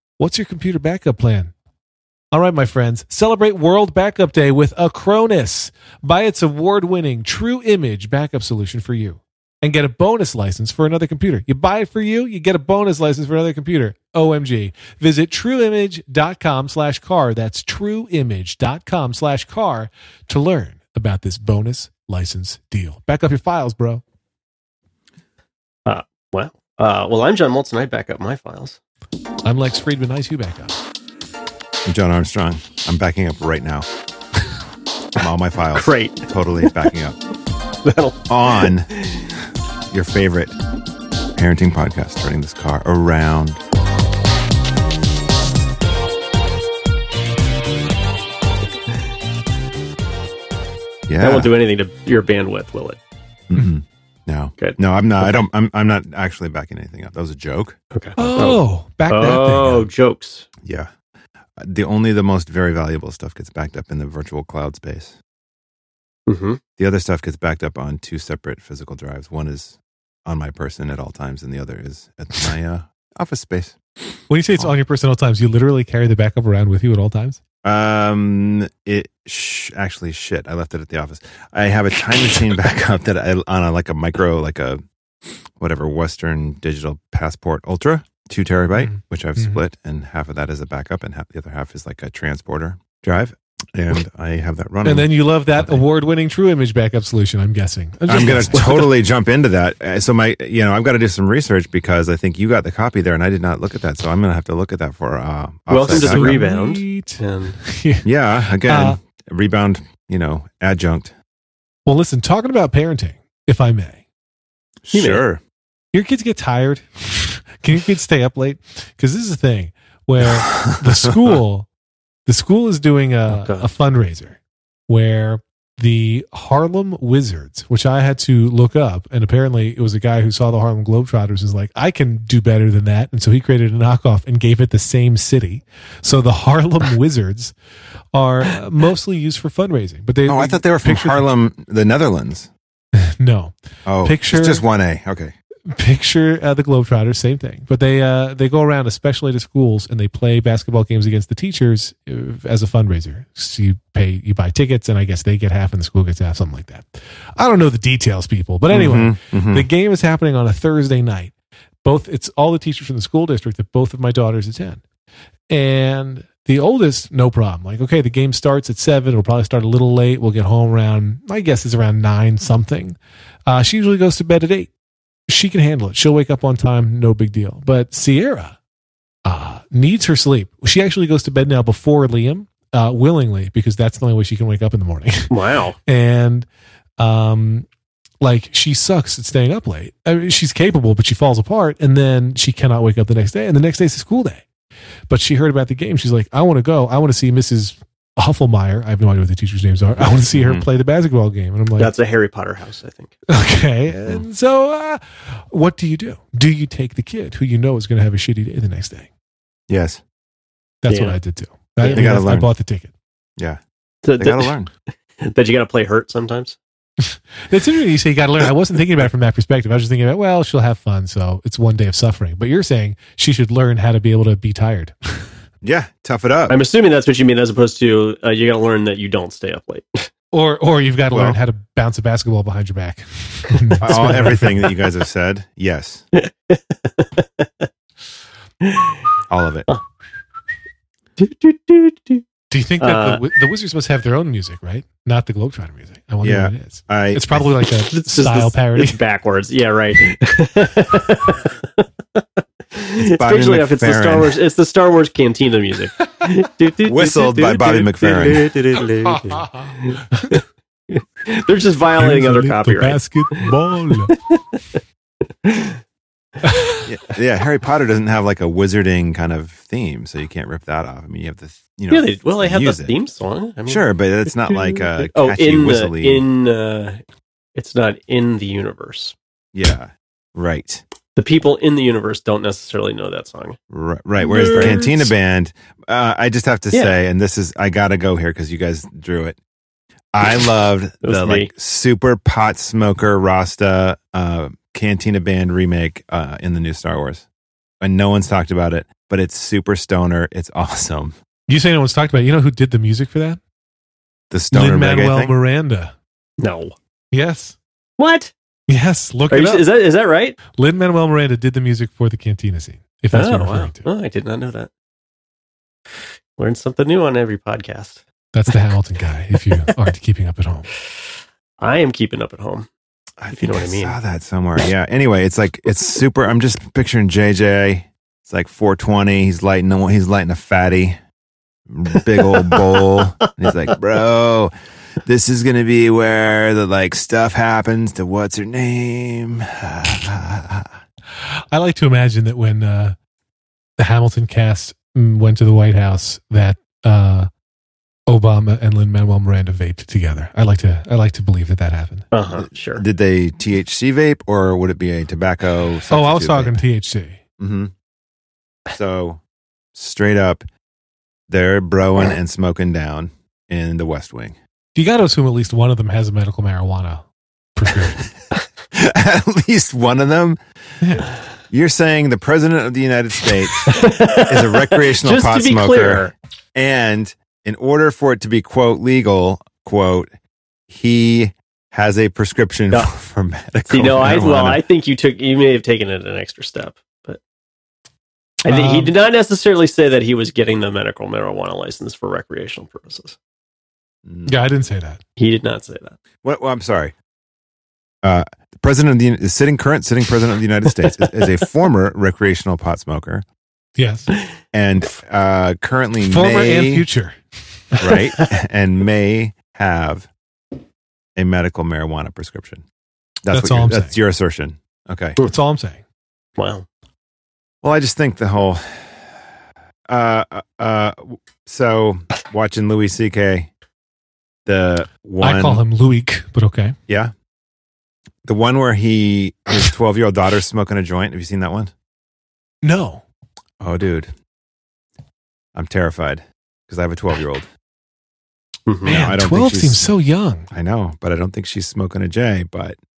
what's your computer backup plan? All right, my friends, celebrate World Backup Day with Acronis. Buy its award winning True Image backup solution for you and get a bonus license for another computer. You buy it for you, you get a bonus license for another computer. OMG. Visit trueimage.com slash car. That's trueimage.com slash car to learn about this bonus license deal. Back up your files, bro. Well, uh, well, I'm John Moltz, and I back up my files. I'm Lex Friedman. Nice you back up. I'm John Armstrong. I'm backing up right now. I'm all my files. Great. Totally backing up That'll on your favorite parenting podcast, turning this car around. Yeah. that won't do anything to your bandwidth, will it? Mhm. No. Good. No, I'm not. I don't. I'm. I'm not actually backing anything up. That was a joke. Okay. Oh, back that oh, thing up. jokes. Yeah. The only the most very valuable stuff gets backed up in the virtual cloud space. hmm The other stuff gets backed up on two separate physical drives. One is on my person at all times, and the other is at my uh, office space. When you say it's on your personal times, you literally carry the backup around with you at all times? Um, it sh- actually shit. I left it at the office. I have a time machine backup that I on a like a micro, like a whatever Western Digital Passport Ultra, two terabyte, Mhm. which I've Mhm. split, and half of that is a backup, and half the other half is like a transporter drive, and I have that running. And then you love that Okay. award winning True Image backup solution, I'm guessing. I'm going to guessing. totally jump into that. Uh, So my, you know, I've got to do some research because I think you got the copy there, and I did not look at that. So I'm going to have to look at that for. Uh, Welcome to offsite the backup. rebound. And Yeah. Yeah, again, Uh, rebound. You know, adjunct. Well, listen, talking about parenting, if I may, You may. Sure. your kids get tired. Can your kids stay up late? Because this is the thing where the school, the school is doing a, Okay. a fundraiser where the Harlem Wizards, which I had to look up, and apparently it was a guy who saw the Harlem Globetrotters and was like, I can do better than that. And so he created a knockoff and gave it the same city. So the Harlem Wizards are uh, mostly used for fundraising. But they Oh, I thought they were from Picture- Harlem, the Netherlands. no. Oh, Picture- it's just one A. Okay. picture uh, the Globetrotters, same thing. But they uh, they go around, especially to schools, and they play basketball games against the teachers uh, as a fundraiser. So you pay, you buy tickets, and I guess they get half, and the school gets half, something like that. I don't know the details, people, but anyway, Mhm, mhm. the game is happening on a Thursday night. Both it's all the teachers from the school district that both of my daughters attend. And the oldest, no problem. Like, okay, the game starts at seven. It'll probably start a little late. We'll get home around, I guess it's around nine something. Uh, she usually goes to bed at eight. She can handle it. She'll wake up on time, no big deal. But Sierra uh, needs her sleep. She actually goes to bed now before Liam, uh, willingly, because that's the only way she can wake up in the morning wow. and um like she sucks at staying up late I mean, she's capable but she falls apart and then she cannot wake up the next day and the next day's a school day but she heard about the game she's like i want to go i want to see mrs Huffelmeyer, I have no idea what the teachers' names are. I want to see her Mhm. play the basketball game, and I'm like, That's a Harry Potter house, I think. okay. Yeah. And so, uh, what do you do? Do you take the kid who you know is going to have a shitty day the next day? yes. That's Yeah. what I did too. I, They I mean, gotta that's- I learn. bought the ticket. Yeah. Th- They got to th- learn. That you got to play hurt sometimes. That's interesting. You say you got to learn. I wasn't thinking about it from that perspective. I was just thinking about, well, she'll have fun, so it's one day of suffering. But you're saying she should learn how to be able to be tired. Yeah. Tough it up. I'm assuming that's what you mean, as opposed to uh, you got to learn that you don't stay up late. Or or you've got to Well- learn how to bounce a basketball behind your back. All everything that you guys have said. Yes. All of it. Do you think that Uh, the the, the Wizards must have their own music, right? Not the Globetrotter music. I wonder Yeah. what it is. I. It's probably like a It's just style this- parody. It's backwards. Yeah, right. Especially if it's the Star McFerrin. Wars. It's the Star Wars cantina music. Whistled by Bobby McFerrin. They're just violating Here's a other little copyright. Basketball. yeah, yeah, Harry Potter doesn't have like a wizarding kind of theme, so you can't rip that off. I mean, you have the th- you know. Yeah, they, well, they have the music. theme song. I mean, Sure, but it's not like a catchy oh, in the, whistly. in uh, it's not in the universe. yeah, right. the people in the universe don't necessarily know that song. Right. right. Whereas the Nerds. Cantina Band, uh, I just have to Yeah. say, and this is, I gotta go here because you guys drew it. I loved That was the me. like super pot smoker Rasta uh, Cantina Band remake uh, in the new Star Wars, and no one's talked about it, but it's super stoner. It's awesome. You say no one's talked about it. You know who did the music for that? The stoner Lin reggae Manuel thing. Miranda. No. Yes. Yes. What? Yes. Look Are it you, up. is that is that right? Lin Manuel Miranda did the music for the Cantina scene, if that's what oh, you're referring wow. to. oh, I did not know that. Learn something new on every podcast. That's the Hamilton guy, if you aren't keeping up at home. I am keeping up at home. I if you think know I what I mean. saw that somewhere. Yeah. Anyway, it's like it's super. I'm just picturing JJ. It's like 420. He's lighting the he's lighting a fatty, big old bowl. and he's like, bro, this is gonna be where the like stuff happens to what's her name. I like to imagine that when uh, the Hamilton cast mm, went to the White House, that uh, Obama and Lin Manuel Miranda vaped together. I like to I like to believe that that happened. Uh huh. Sure. Did they THC vape or would it be a tobacco? Oh, I was talking THC. hmm So straight up, they're broing and smoking down in the West Wing. You got to assume at least one of them has a medical marijuana prescription. At least one of them. Yeah. You're saying the president of the United States, a recreational Just pot to be smoker. Clear, and in order for it to be quote legal, quote, he has a prescription Yeah. for medical. See, no, I well, marijuana. I think you took you may have taken it an extra step, but I think he Um, did not necessarily say that he was getting the medical marijuana license for recreational purposes. Mm. yeah, I didn't say that. He did not say that. What, well, I'm sorry. Uh, the president of the the sitting current sitting president of the United States is, is a former recreational pot smoker Yes, and uh, currently former may, and future. right and may have a medical marijuana prescription. That's, That's what all you're- I'm that's saying. your assertion. Okay. That's all I'm saying. Wow. Well, I just think the whole. Uh, uh, uh, so watching Louis C.K. The one I call him Luik, but okay. yeah, the one where he his twelve year old daughter's smoking a joint. Have you seen that one? No, Oh, dude, I'm terrified because I have a twelve year old. Mhm. man, I don't think twelve she's- seems so young. I know, but I don't think she's smoking a J. But